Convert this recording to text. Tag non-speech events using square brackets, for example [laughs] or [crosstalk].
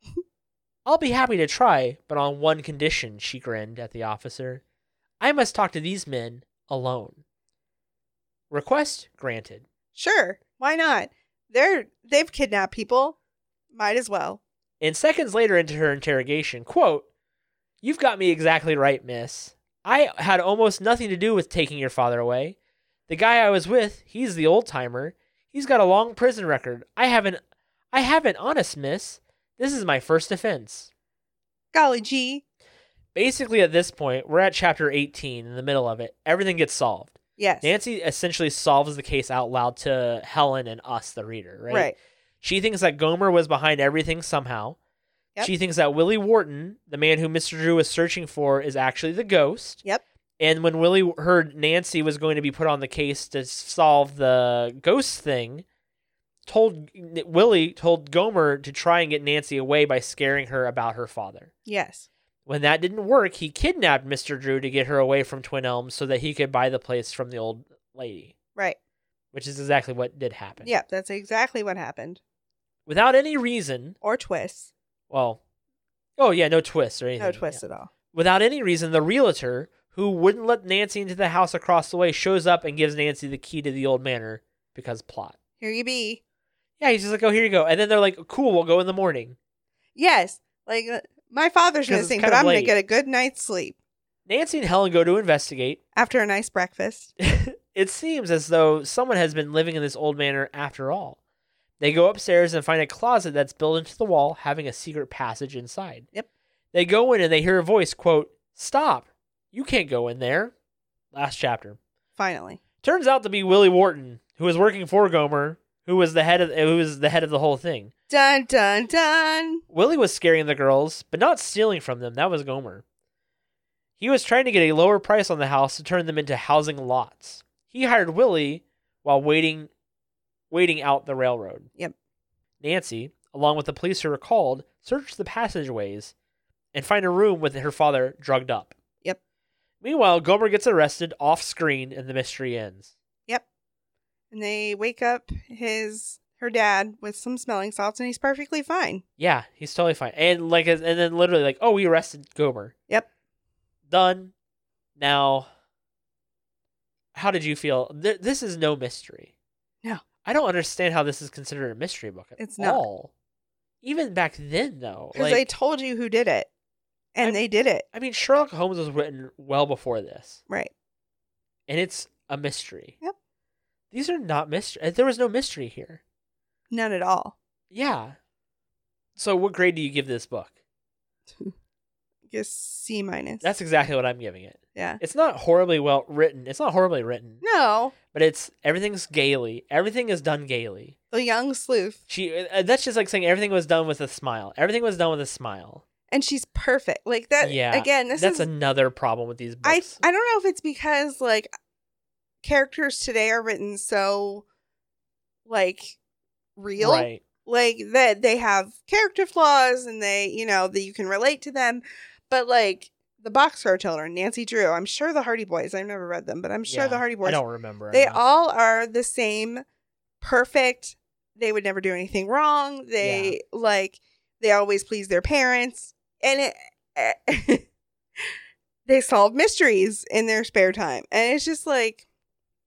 I'll be happy to try, but on one condition, she grinned at the officer. I must talk to these men alone. Request granted. Sure, why not? They're they've kidnapped people. Might as well. And seconds later into her interrogation, quote, You've got me exactly right, miss. I had almost nothing to do with taking your father away. The guy I was with, he's the old timer. He's got a long prison record. I haven't I haven't honest, miss. This is my first offense. Golly gee, Basically at this point, we're at chapter 18 in the middle of it. Everything gets solved. yes, Nancy essentially solves the case out loud to Helen and us the reader, right. she thinks that Gomer was behind everything somehow. Yep. She thinks that Willie Wharton, the man who Mr. Drew was searching for, is actually the ghost. Yep. And when Willie heard Nancy was going to be put on the case to solve the ghost thing, told Willie told Gomer to try and get Nancy away by scaring her about her father. Yes. When that didn't work, he kidnapped Mr. Drew to get her away from Twin Elms so that he could buy the place from the old lady, Right. which is exactly what did happen. Yep. That's exactly what happened. Without any reason, Or twists. well, oh yeah, no twists or anything. No yeah. twists at all. Without any reason, the realtor, who wouldn't let Nancy into the house across the way, shows up and gives Nancy the key to the old manor because plot. Here you be. Yeah, he's just like, oh, here you go. And then they're like, cool, we'll go in the morning. Yes. Like uh, my father's 'Cause it's missing, kind but of I'm going late. to get a good night's sleep Nancy and Helen go to investigate. [laughs] after a nice breakfast. it seems as though someone has been living in this old manor after all. They go upstairs and find a closet that's built into the wall, having a secret passage inside. Yep. They go in and they hear a voice, quote, Stop! You can't go in there. Last chapter. Finally. Turns out to be Willie Wharton, who was working for Gomer, who was the head of who was the head of the whole thing. Dun dun dun. Willie was scaring the girls, but not stealing from them. That was Gomer. He was trying to get a lower price on the house to turn them into housing lots. He hired Willie while waiting waiting out the railroad. Yep. Nancy, along with the police who were called, search the passageways and find a room with her father drugged up. Yep. Meanwhile, Gomer gets arrested off screen and the mystery ends. And they wake up his her dad with some smelling salts, and he's perfectly fine. Yeah, he's totally fine. And like, as- and then literally like, oh, we arrested Gomer. Yep. Done. Now, how did you feel? Th- this is no mystery. No. I don't understand how this is considered a mystery book at It's not. all. Even back then, though, Because like, they told you who did it, and I'm- they did it. I mean, Sherlock Holmes was written well before this, Right. and it's a mystery. Yep. These are not mystery. There was no mystery here. None at [laughs] all. Yeah. So, what grade do you give this book? Just C minus. That's exactly what I'm giving it. yeah. It's not horribly well written. It's not horribly written, No, but it's everything's gaily. Everything is done gaily. the young sleuth, She uh, that's just like saying everything was done with a smile. Everything was done with a smile. and she's perfect. Like that. yeah. Again, this that's is. another problem with these I books. I don't know if it's because like characters today are written so like real, Right. like that they have character flaws and they you know that you can relate to them, but like the Boxcar Children, Nancy Drew, I'm sure the Hardy Boys. I've never read them, but I'm sure Yeah, the Hardy I Boys. don't remember. They any. all are the same, perfect. They would never do anything wrong. They like they always please their parents, and it, [laughs] they solve mysteries in their spare time. And it's just like,